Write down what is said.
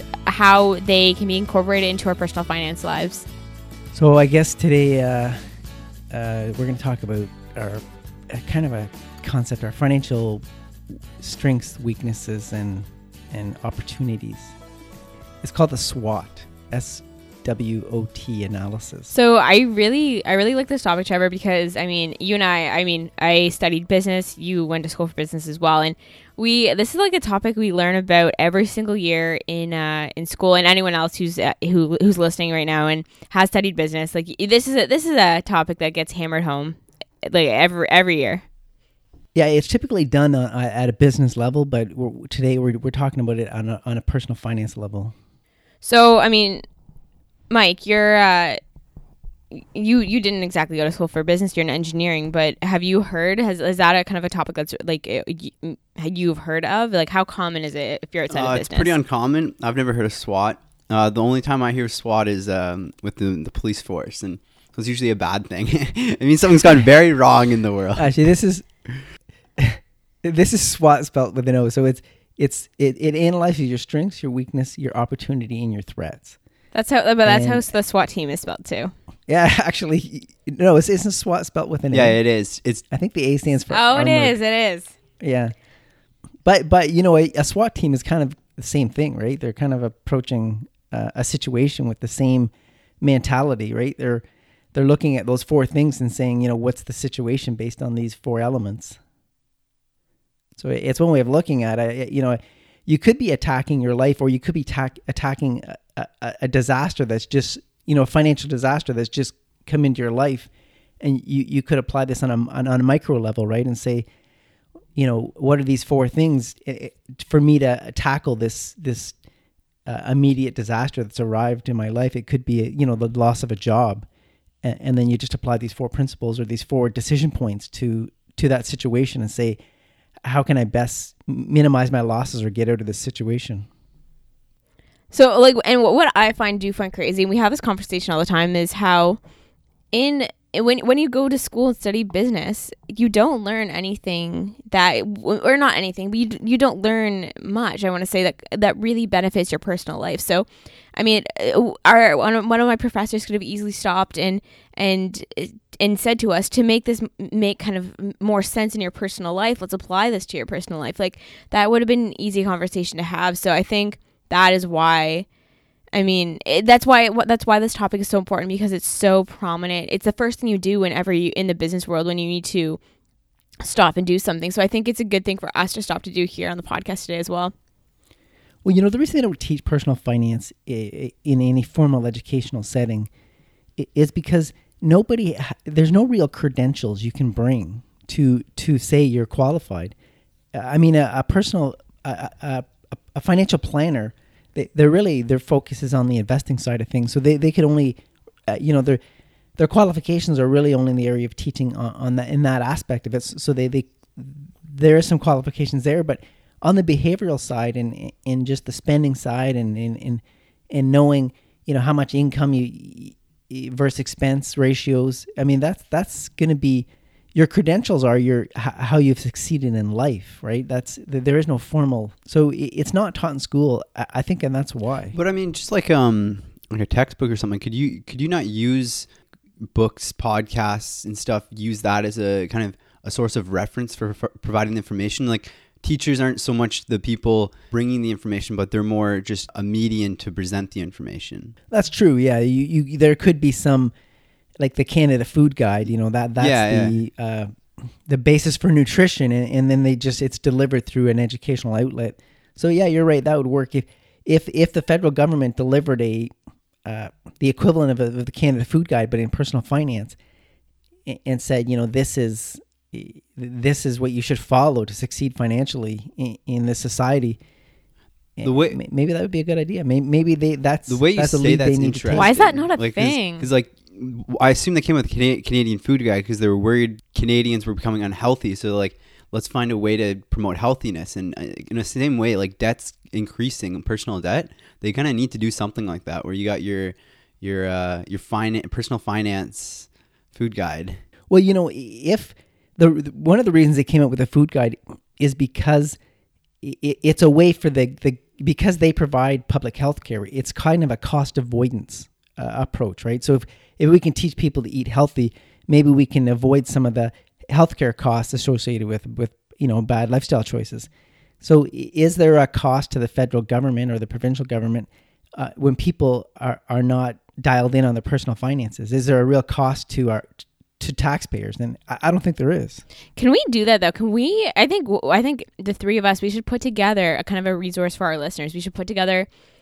how they can be incorporated into our personal finance lives. So I guess today uh, uh, we're going to talk about our uh, kind of a concept, our financial strengths, weaknesses, and and opportunities. It's called the SWOT, S W O T analysis. So I really, I really like this topic, Trevor, because I mean, you and I, I mean, I studied business. You went to school for business as well, and we. This is like a topic we learn about every single year in uh, in school, and anyone else who's uh, who who's listening right now and has studied business. Like this is a, this is a topic that gets hammered home, like every every year. Yeah, it's typically done uh, at a business level, but we're, today we're, we're talking about it on a, on a personal finance level. So, I mean, Mike, you're uh, you you didn't exactly go to school for business. You're in engineering, but have you heard? Has is that a kind of a topic that's like uh, you've heard of? Like, how common is it if you're outside uh, of business? It's pretty uncommon. I've never heard of SWAT. Uh, the only time I hear SWAT is um, with the, the police force, and it's usually a bad thing. I mean, something's gone very wrong in the world. Actually, this is this is SWOT spelled with an O. So it's it's it, it analyzes your strengths, your weakness, your opportunity, and your threats. That's how, but that's and, how the SWAT team is spelled too. Yeah, actually, no, it's isn't SWAT spelled with an yeah, A. Yeah, it is. It's. I think the A stands for. Oh, armored. it is. It is. Yeah, but but you know, a, a, SWAT team is kind of the same thing, right? They're kind of approaching uh, a situation with the same mentality, right? They're they're looking at those four things and saying, you know, what's the situation based on these four elements. So it's one way of looking at it. You know, you could be attacking your life, or you could be ta- attacking a, a, a, disaster that's just, you know, a financial disaster that's just come into your life, and you you could apply this on a on, on a micro level, right, and say, you know, what are these four things for me to tackle this this uh, immediate disaster that's arrived in my life? It could be, you know, the loss of a job, and, and then you just apply these four principles or these four decision points to to that situation and say how can I best minimize my losses or get out of this situation? So, like, and what, what I find do find crazy, and we have this conversation all the time, is how in when when you go to school and study business, you don't learn anything that, or not anything, but you you don't learn much. I want to say that that really benefits your personal life. So, I mean, uh, our one of, one of my professors could have easily stopped and and and said to us to make this make kind of more sense in your personal life. Let's apply this to your personal life. Like that would have been an easy conversation to have. So I think that is why I mean, it, that's why that's why this topic is so important because it's so prominent. It's the first thing you do whenever you in the business world when you need to stop and do something. So I think it's a good thing for us to stop to do here on the podcast today as well. Well, you know, the reason they don't teach personal finance in any formal educational setting is because nobody there's no real credentials you can bring to to say you're qualified. I mean, a, a personal a, a, a financial planner they, they're really their focus is on the investing side of things. So they, they could only, uh, you know, their their qualifications are really only in the area of teaching on, on that in that aspect of it. So they they there is some qualifications there, but on the behavioral side and in just the spending side and in in and knowing you know how much income you versus expense ratios. I mean that's that's going to be your credentials are your how you've succeeded in life, right? That's there is no formal, so it's not taught in school. I think, and that's why. But I mean, just like um, like a textbook or something, could you could you not use books, podcasts, and stuff? Use that as a kind of a source of reference for, for providing information, like teachers aren't so much the people bringing the information, but they're more just a median to present the information. That's true. Yeah, you, you there could be some like the Canada Food Guide. You know that that's yeah, the yeah. Uh, the basis for nutrition, and, and then they just it's delivered through an educational outlet. So yeah, you're right. That would work if if if the federal government delivered a uh, the equivalent of, a, of, the Canada Food Guide, but in personal finance, and, and said, you know, this is this is what you should follow to succeed financially in, in this society. The way maybe that would be a good idea. Maybe, maybe they that's the way you that's say that's interesting. Why is that not a like, thing? Because like I assume they came with Canadian food guide because they were worried Canadians were becoming unhealthy. So like let's find a way to promote healthiness. And uh, in the same way, like debt's increasing, and personal debt, they kind of need to do something like that, where you got your your uh, your finan- personal finance food guide. Well, you know, if the one of the reasons they came up with a food guide is because it, it's a way for the the because they provide public health care. It's kind of a cost avoidance uh, approach, right? So if if we can teach people to eat healthy, maybe we can avoid some of the healthcare costs associated with with you know bad lifestyle choices. So is there a cost to the federal government or the provincial government uh, when people are are not dialed in on their personal finances? Is there a real cost to our to taxpayers? then I, I don't think there is. Can we do that though? Can we? I think I think the three of us we should put together a kind of a resource for our listeners. We should put together